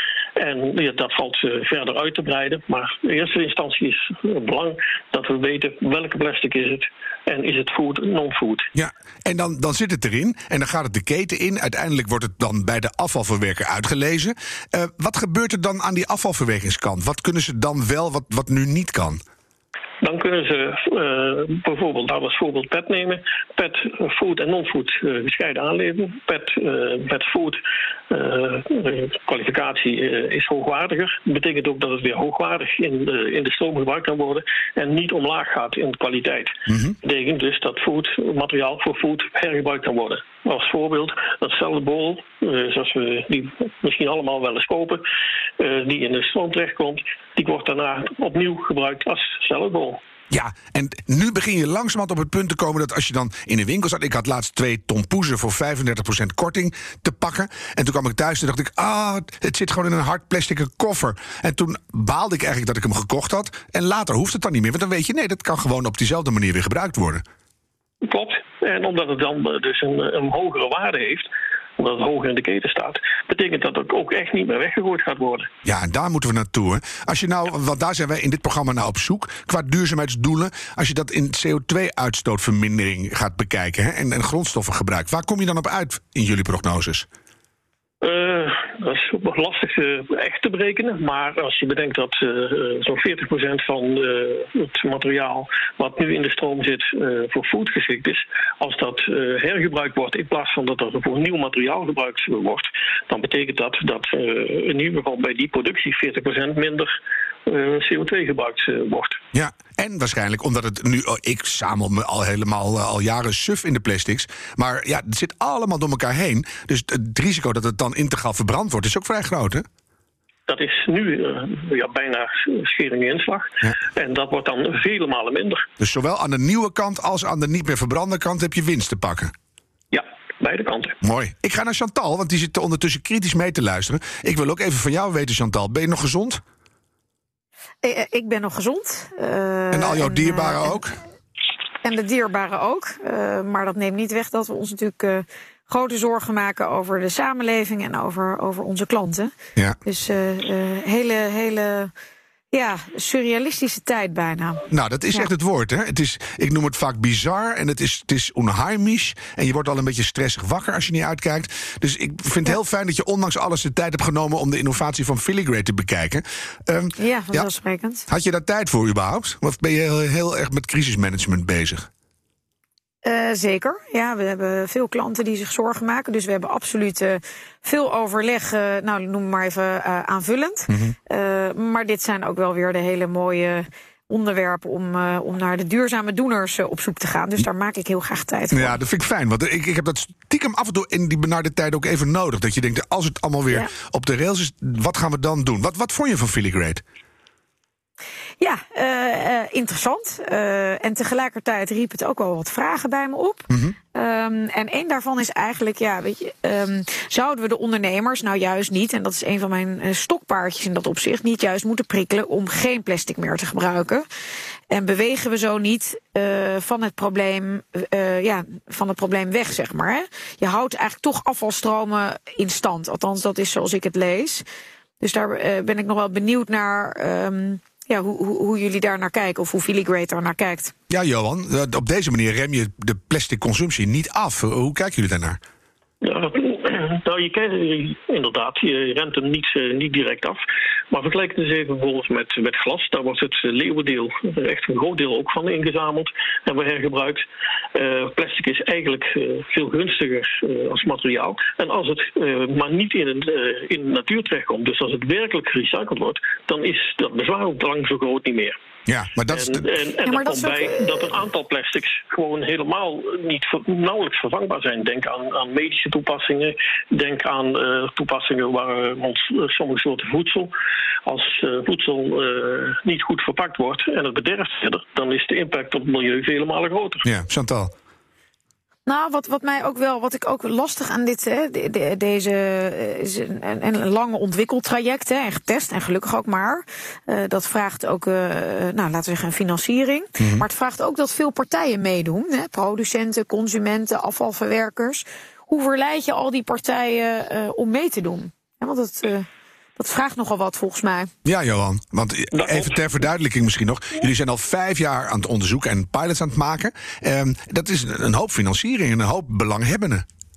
En dat valt uh, verder uit te breiden. Maar in eerste instantie is het belang dat we weten welke plastic is het. En is het food, non-food? Ja, en dan, dan zit het erin en dan gaat het de keten in. Uiteindelijk wordt het dan bij de afvalverwerker uitgelezen. Uh, wat gebeurt er dan aan die afvalverwerkingskant? Wat kunnen ze dan wel, wat, wat nu niet kan? Dan kunnen ze uh, bijvoorbeeld, laten we als voorbeeld pet nemen. Pet, food en non-food uh, gescheiden aanleveren. Pet, uh, pet food kwalificatie is hoogwaardiger. Dat betekent ook dat het weer hoogwaardig in de, in de stroom gebruikt kan worden. En niet omlaag gaat in de kwaliteit. Mm -hmm. Dat betekent dus dat food, materiaal voor food hergebruikt kan worden. Als voorbeeld, datzelfde bol, zoals we die misschien allemaal wel eens kopen, die in de stroom terechtkomt, die wordt daarna opnieuw gebruikt als cellenbol. Ja, en nu begin je langzamerhand op het punt te komen dat als je dan in een winkel zat. Ik had laatst twee tompoezen voor 35% korting te pakken. En toen kwam ik thuis en dacht ik, ah, het zit gewoon in een hard plastic koffer. En toen baalde ik eigenlijk dat ik hem gekocht had. En later hoeft het dan niet meer, want dan weet je, nee, dat kan gewoon op diezelfde manier weer gebruikt worden. Klopt. En omdat het dan eh, dus een, een hogere waarde heeft, omdat het hoger in de keten staat, betekent dat het ook echt niet meer weggegooid gaat worden. Ja, en daar moeten we naartoe. Hè. Als je nou, want daar zijn wij in dit programma nou op zoek, qua duurzaamheidsdoelen. Als je dat in CO2-uitstootvermindering gaat bekijken hè, en, en grondstoffengebruik, waar kom je dan op uit in jullie prognoses? Uh, dat is lastig uh, echt te berekenen. Maar als je bedenkt dat uh, zo'n 40% van het materiaal wat nu in de stroom zit voor food geschikt is, als dat hergebruikt wordt in plaats van dat er voor nieuw materiaal gebruikt wordt, dan betekent dat dat in ieder geval bij die productie 40% minder CO2 gebruikt wordt. Ja, en waarschijnlijk omdat het nu. Oh, ik zamel me al helemaal al jaren suf in de plastics. Maar ja, het zit allemaal door elkaar heen. Dus het risico dat het dan integraal verbrand wordt, is ook vrij groot, hè? Dat is nu uh, ja, bijna schering inslag. Ja. En dat wordt dan vele malen minder. Dus zowel aan de nieuwe kant als aan de niet meer verbrande kant heb je winst te pakken. Ja, beide kanten. Mooi. Ik ga naar Chantal, want die zit ondertussen kritisch mee te luisteren. Ik wil ook even van jou weten, Chantal. Ben je nog gezond? Ik ben nog gezond. Uh, en al jouw dierbaren uh, ook? En de dierbaren ook. Uh, maar dat neemt niet weg dat we ons natuurlijk grote zorgen maken over de samenleving en over, over onze klanten. Ja. Dus hele, hele ja, surrealistische tijd bijna. Nou, dat is Ja. echt het woord. Hè? Het is, ik noem het vaak bizar en het is, het is onheimisch. En je wordt al een beetje stressig wakker als je niet uitkijkt. Dus ik vind het heel fijn dat je ondanks alles de tijd hebt genomen... om de innovatie van Filigrade te bekijken. Ehm, Ja, vanzelfsprekend. had je daar tijd voor überhaupt? Of ben je heel, heel erg met crisismanagement bezig? Eh, zeker. Ja, we hebben veel klanten die zich zorgen maken. Dus we hebben absoluut eh, veel overleg. eh, nou, noem maar even aanvullend. Eh, maar dit zijn ook wel weer de hele mooie onderwerpen om, om naar de duurzame doeners op zoek te gaan. Dus daar maak ik heel graag tijd voor. Ja, dat vind ik fijn. Want ik, ik heb dat stiekem af en toe in die benarde tijd ook even nodig. Dat je denkt, als het allemaal weer Ja. op de rails is, wat gaan we dan doen? Wat, wat vond je van Filigrade? Ja, eh, eh, interessant. Eh, en tegelijkertijd riep het ook wel wat vragen bij me op. Ehm, en één daarvan is eigenlijk, ja, weet je, ehm, zouden we de ondernemers nou juist niet, en dat is een van mijn stokpaardjes in dat opzicht, niet juist moeten prikkelen om geen plastic meer te gebruiken? En bewegen we zo niet eh, van het probleem, eh, ja, van het probleem weg, zeg maar. Hè? Je houdt eigenlijk toch afvalstromen in stand. Althans, dat is zoals ik het lees. Dus daar ben ik nog wel benieuwd naar. ehm, ja, hoe, hoe, hoe jullie daar naar kijken of hoe Filigrade daar naar kijkt. Ja, Johan, eh, op deze manier rem je de plastic consumptie niet af. Hoe kijken jullie daarnaar? Ja, nou, je kijkt inderdaad, je rent hem niet, eh, niet direct af. Maar vergelijk het eens even bijvoorbeeld met, met glas. Daar wordt het eh, leeuwendeel, eh, echt een groot deel ook van ingezameld en weer hergebruikt. Eh, plastic is eigenlijk eh, veel gunstiger eh, als materiaal. En als het eh, maar niet in, een, eh, in de natuur terechtkomt, dus als het werkelijk gerecycled wordt, dan is dat bezwaar ook lang zo groot niet meer. Ja, maar dat is. En, de- en, en Ja, maar er dat komt is ook, bij dat een aantal plastics gewoon helemaal niet nauwelijks vervangbaar zijn. Denk aan, aan medische toepassingen. Denk aan eh, toepassingen waar eh, ons eh, sommige soorten voedsel. Als eh, voedsel eh, niet goed verpakt wordt en het bederft verder, dan is de impact op het milieu vele malen groter. Ja, Chantal. Nou, wat, wat mij ook wel, wat ik ook lastig aan dit, hè, de- de- deze eh, is een, een, een lange ontwikkeltraject, hè, en getest en gelukkig ook maar. Eh, dat vraagt ook, eh, nou, laten we zeggen, een financiering. Maar het vraagt ook dat veel partijen meedoen, hè, producenten, consumenten, afvalverwerkers. Hoe verleid je al die partijen eh, om mee te doen? Ja, want dat, eh, dat vraagt nogal wat volgens mij. Ja, Johan. Want Dat even ter verduidelijking misschien nog. Jullie zijn al vijf jaar aan het onderzoeken en pilots aan het maken. Ehm, dat is een een hoop financiering en een hoop belanghebbenden.